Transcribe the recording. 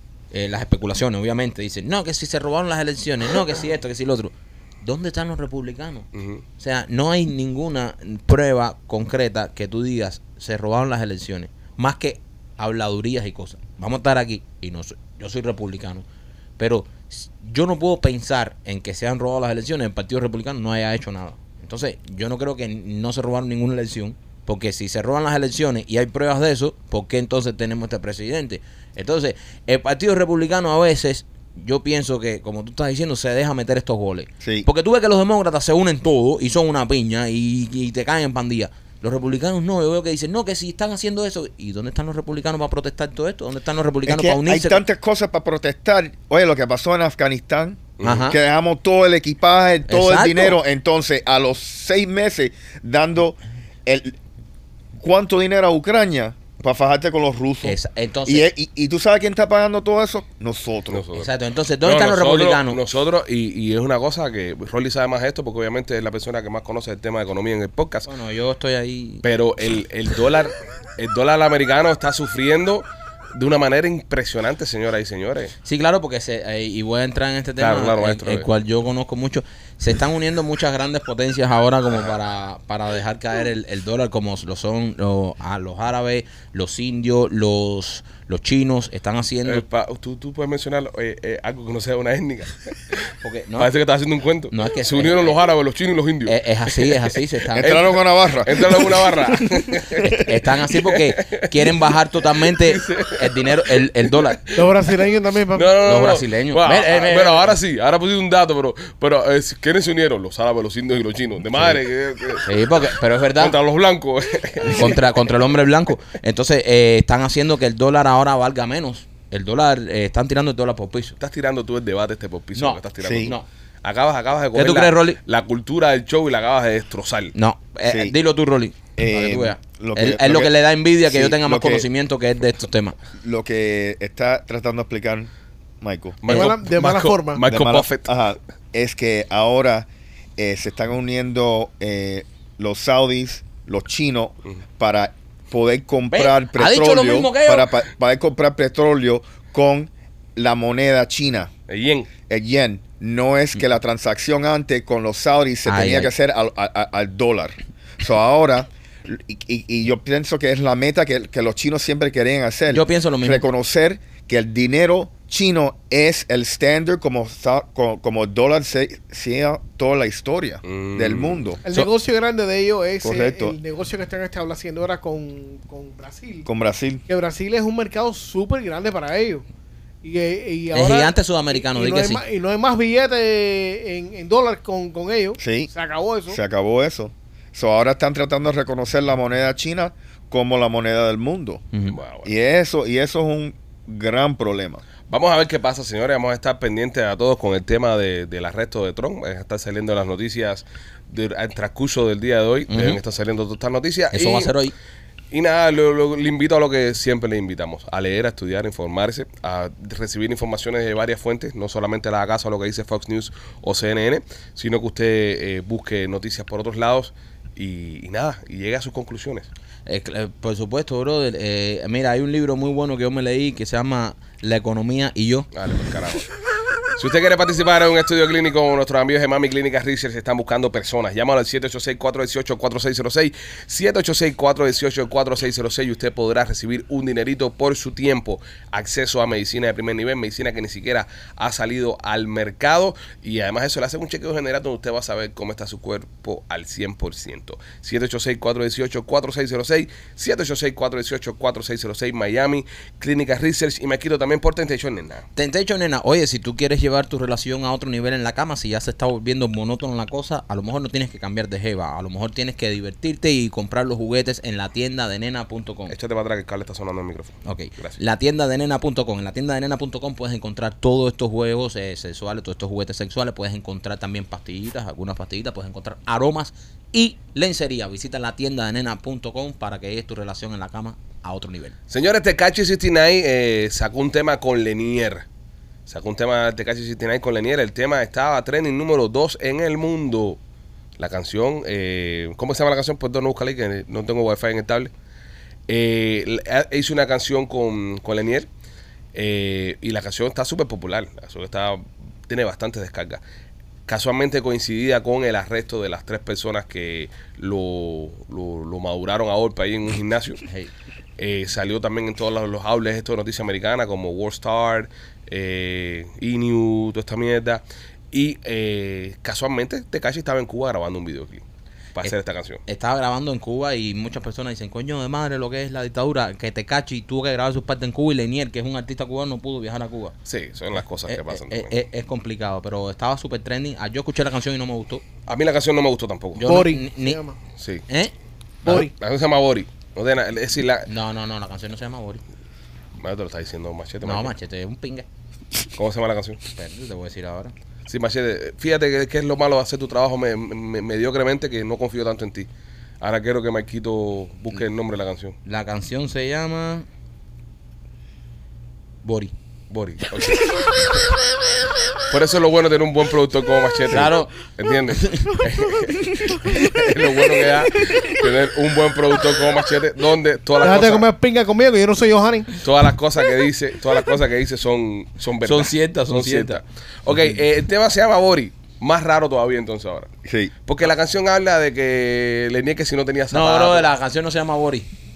eh, las especulaciones, obviamente, dicen, no, que si se robaron las elecciones, no, que si esto, que si lo otro. ¿Dónde están los republicanos? Ujú. O sea, no hay ninguna prueba concreta que tú digas se robaron las elecciones, más que habladurías y cosas. Vamos a estar aquí y no soy- yo soy republicano, pero s- yo no puedo pensar en que se han robado las elecciones, el Partido Republicano no haya hecho nada. Entonces, yo no creo que n- no se robaron ninguna elección, porque si se roban las elecciones y hay pruebas de eso, ¿por qué entonces tenemos este presidente? Entonces, el Partido Republicano a veces, yo pienso que, como tú estás diciendo, se deja meter estos goles. Sí. Porque tú ves que los demócratas se unen todos y son una piña y, y te caen en pandilla. Los republicanos no, yo veo que dicen, no, que si están haciendo eso, ¿y dónde están los republicanos para protestar todo esto? ¿Dónde están los Es republicanos que para unirse? hay tantas cosas para protestar. Oye, lo que pasó en Afganistán, Ajá. que dejamos todo el equipaje, todo Exacto. el dinero. Entonces, a los seis meses, dando el cuánto dinero a Ucrania para fajarte con los rusos. Esa- entonces, Y, y- y tú sabes quién está pagando todo eso? Nosotros. Nosotros. exacto, entonces, ¿dónde No, están los nosotros- republicanos? Nosotros, y, y es una cosa que Rolly sabe más esto, porque obviamente es la persona que más conoce el tema de economía en el podcast. Bueno, yo estoy ahí. Pero el, el dólar, el dólar americano está sufriendo de una manera impresionante, señoras y señores. Sí, claro, porque se, eh, y voy a entrar en este tema, Claro, claro, el- maestro, el, eh. cual yo conozco mucho. Se están uniendo muchas grandes potencias ahora como para, para dejar caer el, el dólar, como lo son los, a los árabes, los indios, los, los chinos, están haciendo... Eh, pa- tú, tú puedes mencionar eh, eh, algo que no sea una étnica. porque, no, Parece que estás haciendo un cuento. No, es que- Eh. se unieron los árabes, los chinos y los indios. es, es así, es así, se están... Entraron con Navarra. Entraron en una barra. Están así porque quieren bajar totalmente el dinero, el, el dólar. Los brasileños también, No, papá. no, no, Los no. brasileños. Bueno, Ven, ah, eh, ven, bueno, ven. ahora sí, ahora pusiste un dato, pero, pero eh, ¿quiénes se unieron? Los árabes, los indios y los chinos. De madre, que- que- Sí, porque, pero es verdad. contra los blancos. contra, contra el hombre blanco. Entonces, eh, están haciendo que el dólar ahora valga menos. El dólar, eh, están tirando el dólar por piso. estás tirando tú el debate este por piso. No, que estás tirando sí. tú. No. Acabas, acabas de tú la, crees, Rolly? la cultura del show y la acabas de destrozar. No, eh, Sí. dilo tú, Rolly. para Eh, que tú veas. lo que- es, es lo lo que, que- le da envidia que sí, yo tenga más lo que- conocimiento que es de estos temas. Lo que está tratando de explicar Michael. Michael- mala- de mala Michael- forma. De Michael de mala- Buffett. Ajá. es que ahora eh, se están uniendo eh, los saudis, los chinos, para poder comprar Ve, ha dicho lo petróleo, mismo que yo. para pa- poder comprar petróleo con la moneda china, El yen. el yen. No es Mm. que la transacción antes con los saudis se Ay, tenía ay. que hacer al, a- a- al dólar. So ahora, y, y- y yo pienso que es la meta que, que los chinos siempre querían hacer. Yo pienso lo mismo. Reconocer que el dinero chino es el estándar como, sa- co- como el dólar se sea toda la historia Mm. del mundo. El So- negocio grande de ellos es eh, Correcto. el negocio que están estableciendo ahora con, con Brasil. Con Brasil. que Brasil es un mercado súper grande para ellos. Y, eh, y El ahora, gigante sudamericano, y di no, que hay sí. más, y no hay más billetes en, en dólares con, con ellos. Sí. Se acabó eso. Se acabó eso. So, ahora están tratando de reconocer la moneda china como la moneda del mundo. Ujú. Bueno, bueno. Y eso, y eso es un gran problema. Vamos a ver qué pasa, señores. Vamos a estar pendientes a todos con el tema de- del arresto de Trump. Van a estar saliendo las noticias del al transcurso del día de hoy. Deben estar saliendo todas estas noticias. Eso Y- va a ser hoy. Y nada, lo- lo- le invito a lo que siempre le invitamos, a leer, a estudiar, a informarse, a recibir informaciones de varias fuentes, no solamente la casa, lo que dice Fox News o CNN, sino que usted eh, busque noticias por otros lados y, y nada, y llegue a sus conclusiones. Eh, cl- eh, por supuesto, brother. Eh, mira, hay un libro muy bueno que yo me leí que se llama La economía y yo. Dale, por carajo. Si usted quiere participar en un estudio clínico, nuestros amigos de Mami Clínica Research están buscando personas. Llámalo al 786-418-4606. 786-418-4606 y usted podrá recibir un dinerito por su tiempo. Acceso a medicina de primer nivel, medicina que ni siquiera ha salido al mercado. Y además eso le hace un chequeo general donde usted va a saber cómo está su cuerpo al 100%. 786-418-4606. 786-418-4606 Miami Clínica Research. Y me quito también por Tentation, nena. Tentecho, nena, oye, si tú quieres llevar tu relación a otro nivel en la cama, si ya se está volviendo monótona la cosa, a lo mejor no tienes que cambiar de jeva, a lo mejor tienes que divertirte y comprar los juguetes en la tienda de nena.com. Échate para atrás que el cable está sonando en el micrófono. Ok, Gracias. la tienda de nena.com. En la tienda de nena.com puedes encontrar todos estos juegos eh, sexuales, todos estos juguetes sexuales. Puedes encontrar también pastillitas, algunas pastillitas. Puedes encontrar aromas y lencería. Visita la tienda de nena.com para que lleves tu relación en la cama a otro nivel. Señores, Tecachi 69 eh, sacó un tema con Lenier. Sacó un tema de Tecachi 69 con Lenier. El tema estaba trending número 2 en el mundo. La canción, eh, ¿cómo se llama la canción? Perdón, no busca ahí, que no tengo wifi en el tablet. Eh, la- hizo una canción con, con Lenier eh, y la canción está súper popular. La canción está, tiene bastantes descargas. Casualmente coincidida con el arresto de las tres personas que lo, lo, lo maduraron a golpe ahí en un gimnasio. Hey. Eh, salió también en todos los, los outlets esto de noticias americanas como Warstar, eh, E-News, toda esta mierda. Y eh, casualmente Tekashi estaba en Cuba grabando un videoclip para Eh, hacer esta canción. Estaba grabando en Cuba y muchas personas dicen, coño de madre, lo que es la dictadura, que te cachi y tuvo que grabar sus partes en Cuba y Lenier, que es un artista cubano, no pudo viajar a Cuba. Sí, son las cosas Eh, que pasan. eh, también. eh, es complicado, pero estaba súper trending. Ah, Yo escuché la canción y no me gustó. A mí la canción no me gustó tampoco. Yo no- Boring. ni- se llama. sí. ¿Eh? Bori. La canción se llama Bori. No tiene nada- es decir, la. No, no, no, la canción no se llama Boris. Mayo te lo está diciendo Machete. Mm. No, Mayo. machete, es un pinga. ¿Cómo se llama la canción? Espérate, te voy a decir ahora. Sí, Machete. Fíjate que, que es lo malo de hacer tu trabajo me, me- mediocremente que no confío tanto en ti. Ahora quiero que Marquito busque el nombre de la canción. La canción se llama. Bori. Bori. ok. Por eso es lo bueno de tener un buen productor como Machete. Claro. ¿Entiendes? es lo bueno que da tener un buen productor como Machete donde todas las, Déjate de cosas, comer pinga conmigo, que yo no soy Johanny. todas las cosas que dice, todas las cosas que dice son son verdad. Son ciertas, son Ok, eh, el tema se llama Bori. Más raro todavía entonces ahora. Sí. Porque la canción habla de que le niegue si no tenía No, zapatos. bro, la canción no se llama Bori.